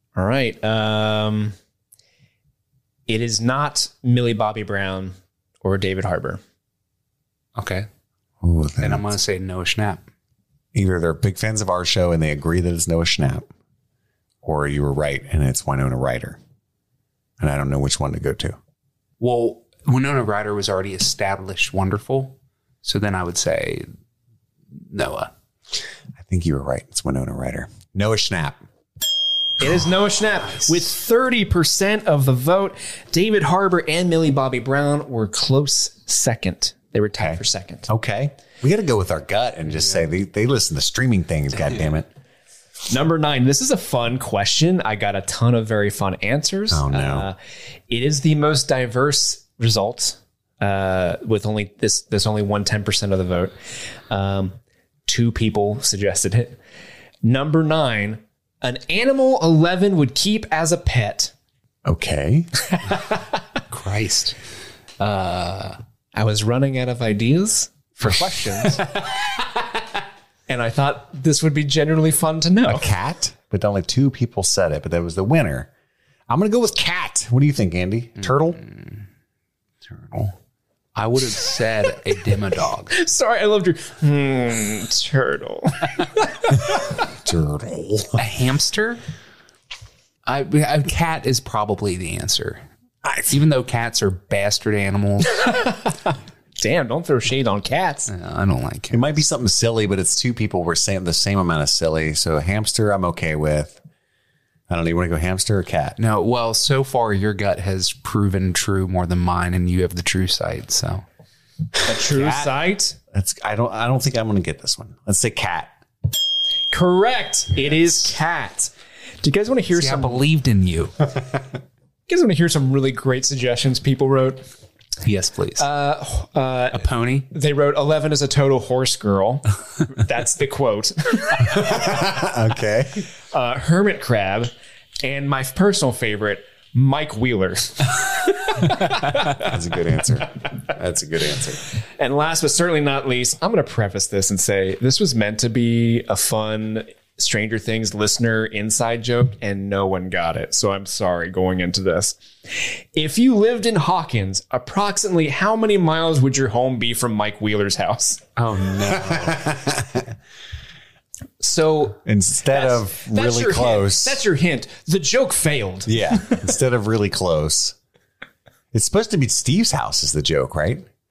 All right. Um, it is not Millie Bobby Brown or David Harbour. Okay. Ooh, And then I'm gonna say Noah Schnapp. either they're big fans of our show and they agree that it's Noah Schnapp, or you were right and it's Winona Ryder. And I don't know which one to go to. Well, Winona Ryder was already established wonderful. So then I would say Noah. I think you were right. It's Winona Ryder. Noah Schnapp. It is Noah Schnapp with 30% of the vote. David Harbour and Millie Bobby Brown were close second. They were tied Okay. for second. Okay. We got to go with our gut and just say they, they listen to streaming things, God damn it. Number nine. This is a fun question. I got a ton of very fun answers. Uh, Oh, no. it is the most diverse result uh, with only this. There's only one ten percent of the vote. Um, two people suggested it. Number nine. An animal Eleven would keep as a pet. Okay. Christ. I was running out of ideas for questions. And I thought this would be generally fun to know. Cat, but only two people said it, but that was the winner. I'm going to go with cat. What do you think, Andy? Turtle? I would have said a demodog. Sorry, I loved your hmm, turtle. Turtle. a hamster? I, a cat is probably the answer. Even though cats are bastard animals, Damn, don't throw shade on cats. I don't like It cats. might be something silly, but it's two people were saying the same amount of silly. So hamster, I'm okay with. I don't know. You want to go hamster or cat? No, well, so far your gut has proven true more than mine, and you have the true sight. So True sight. That's I don't I don't think I'm gonna get this one. Let's say cat. Correct. It is cat. Do you guys want to hear See, I some? believed in you. you guys want to hear some really great suggestions people wrote? yes, please. Uh, uh, a pony. They wrote eleven is a total horse girl. That's the quote. Okay. Uh, hermit crab, and my personal favorite, Mike Wheeler. That's a good answer. That's a good answer. And last but certainly not least, I'm going to preface this and say this was meant to be a fun Stranger Things listener inside joke, and no one got it. So I'm sorry going into this. If you lived in Hawkins, approximately how many miles would your home be from Mike Wheeler's house? Oh no! So Instead of that's really your hint. close. That's your hint. The joke failed. yeah. Instead of really close. It's supposed to be Steve's house is the joke, right?